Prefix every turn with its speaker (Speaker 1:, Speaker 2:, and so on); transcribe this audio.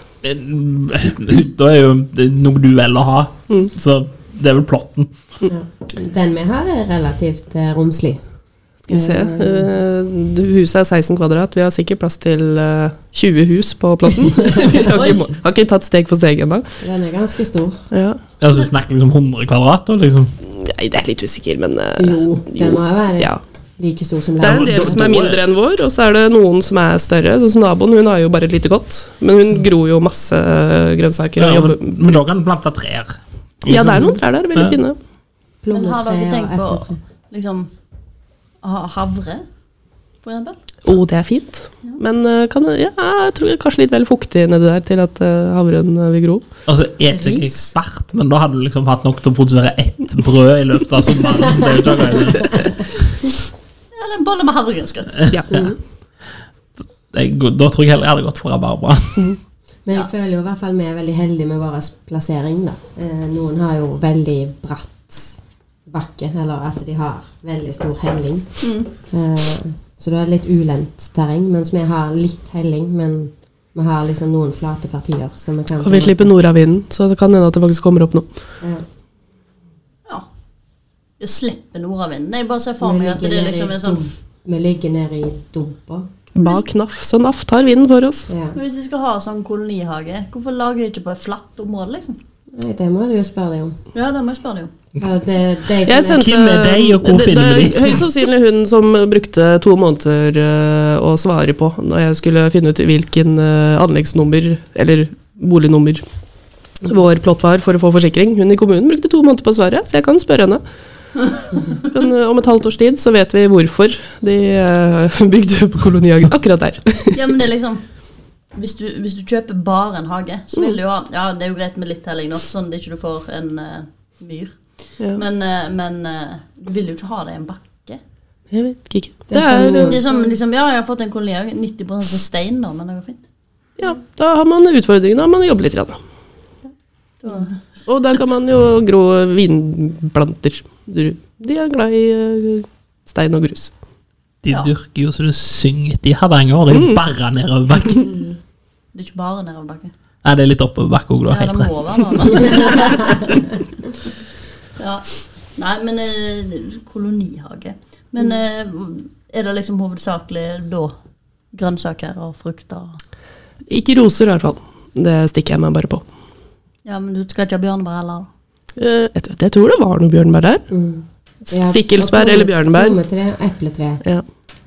Speaker 1: Da er jo det noe du velger å ha. Så det er vel plotten.
Speaker 2: Den vi har, er relativt eh, romslig.
Speaker 3: skal jeg se Eh, Huset er 16 kvadrat. Vi har sikkert plass til eh, 20 hus på platten. vi har ikke, har ikke tatt steg for steg ennå.
Speaker 2: Den er ganske stor.
Speaker 3: Ja.
Speaker 1: Altså, du snakker liksom 100 kvadrat? da, Liksom.
Speaker 3: Nei, det er litt usikker, men eh,
Speaker 2: Jo, den må være
Speaker 3: ja.
Speaker 2: like stor som
Speaker 3: Det er en
Speaker 2: leiligheten.
Speaker 3: del som er mindre enn vår, og så er det noen som er større. Sånn som naboen, hun har jo bare et lite godt, men hun gror jo masse eh, grønnsaker.
Speaker 1: Ja,
Speaker 3: og
Speaker 1: men,
Speaker 3: jobber.
Speaker 1: men da kan du plante trær.
Speaker 3: Ja, det er noen trær der, veldig
Speaker 1: Ja.
Speaker 3: fine.
Speaker 4: Men har
Speaker 2: Plommetre
Speaker 4: dere
Speaker 2: og
Speaker 4: tenkt
Speaker 2: epletre.
Speaker 4: på liksom, ha havre, for eksempel?
Speaker 3: Å, det er fint. Men eh, kan, ja, jeg tror jeg er kanskje litt vel fuktig nedi der til at eh, havren eh, vil gro.
Speaker 1: Altså, jeg er ikke
Speaker 2: Ris.
Speaker 1: ekspert, men da hadde du liksom hatt nok til å produsere ett brød i løpet av sommeren. Det er jo ikke akkurat-
Speaker 4: Eller en bolle med havregrøtsgrøt.
Speaker 3: Ja.
Speaker 1: det er god- Da tror jeg heller jeg hadde gått for rabarbra.
Speaker 2: Men jeg føler jo i hvert fall vi er veldig heldige med vår plassering, da. Eh, noen har jo veldig bratt bakke, eller at de har veldig stor helling.
Speaker 4: Mm.
Speaker 2: Eh, så det er litt ulendt terreng, mens vi har litt helling, men vi har liksom noen flate partier. Så vi kan
Speaker 3: Og vi slipper nordavinden, så det kan hende at det faktisk kommer opp noe.
Speaker 2: Ja.
Speaker 4: Ja. Det slipper nordavinden. Jeg bare ser for
Speaker 2: Vi
Speaker 4: meg at
Speaker 2: ligger
Speaker 4: det er
Speaker 2: nede i
Speaker 4: liksom en sånn
Speaker 2: dum- Vi ligger nede i dumper.
Speaker 3: Bak NAF, så NAF tar vinden for oss.
Speaker 2: Ja.
Speaker 4: Men Hvis de skal ha sånn kolonihage, hvorfor lager de ikke på et flatt område, liksom?
Speaker 2: Nei, det må du jo spørre deg om.
Speaker 4: Ja, det må jeg spørre deg om.
Speaker 2: Ja, det, de som
Speaker 3: Jeg
Speaker 2: er
Speaker 3: sendte,
Speaker 1: Hvem er de, og hvor
Speaker 3: det,
Speaker 1: finner vi
Speaker 3: det er Høyst sannsynlig hun som brukte to måneder eh, å svare på når jeg skulle finne ut hvilken eh, anleggsnummer, eller bolignummer, vår plott var for å få forsikring. Hun i kommunen brukte to måneder på å svare, så jeg kan spørre henne. Men eh, om et halvt års tid så vet vi hvorfor de eh, bygde på kolonihagen akkurat der.
Speaker 4: Ja, men det er liksom hvis du, hvis du kjøper bare en hage, så vil du jo ha Ja, det er jo greit med litt telling, nå, sånn at du ikke får en eh, myr.
Speaker 3: Ja.
Speaker 4: Men, eh, men eh, du vil jo ikke ha det i en bakke.
Speaker 3: Jeg vet ikke.
Speaker 2: Det
Speaker 3: Det
Speaker 2: kan
Speaker 3: er, sånn-
Speaker 2: jo-
Speaker 4: Det er som, liksom, ja, jeg har fått en kolonihage. 90 på stein, da, men det går fint.
Speaker 3: ja, da har man utfordringen, da må man jobbe litt. Grann.
Speaker 4: Da,
Speaker 3: Og da kan man jo gro vinplanter. Dru- De er glad i eh, stein og grus.
Speaker 1: De
Speaker 4: Ja.
Speaker 1: dyrker jo så det synger etter i Hardanger. Det er jo bare nedover bakken.
Speaker 4: det er ikke bare nedoverbakke.
Speaker 1: Nei, det er litt oppover bakken òg, du
Speaker 4: Ja,
Speaker 1: har helt
Speaker 4: det
Speaker 1: rett.
Speaker 4: må være nedoverbakke. ja. Nei, men eh, kolonihage. Men eh, er det liksom hovedsakelig da grønnsaker og frukter?
Speaker 3: Ikke roser, i hvert fall. Det stikker jeg meg bare på.
Speaker 4: Ja, men du skal ikke ha bjørnebær heller? da?
Speaker 3: Eh, Jeg, tror- jeg tror det var noe bjørnebær der.
Speaker 2: Ja,
Speaker 3: Stikkelsbær
Speaker 2: og
Speaker 3: eller
Speaker 2: plomme-
Speaker 3: bjørnebær.
Speaker 2: Plommetre, epletre.
Speaker 3: Ja.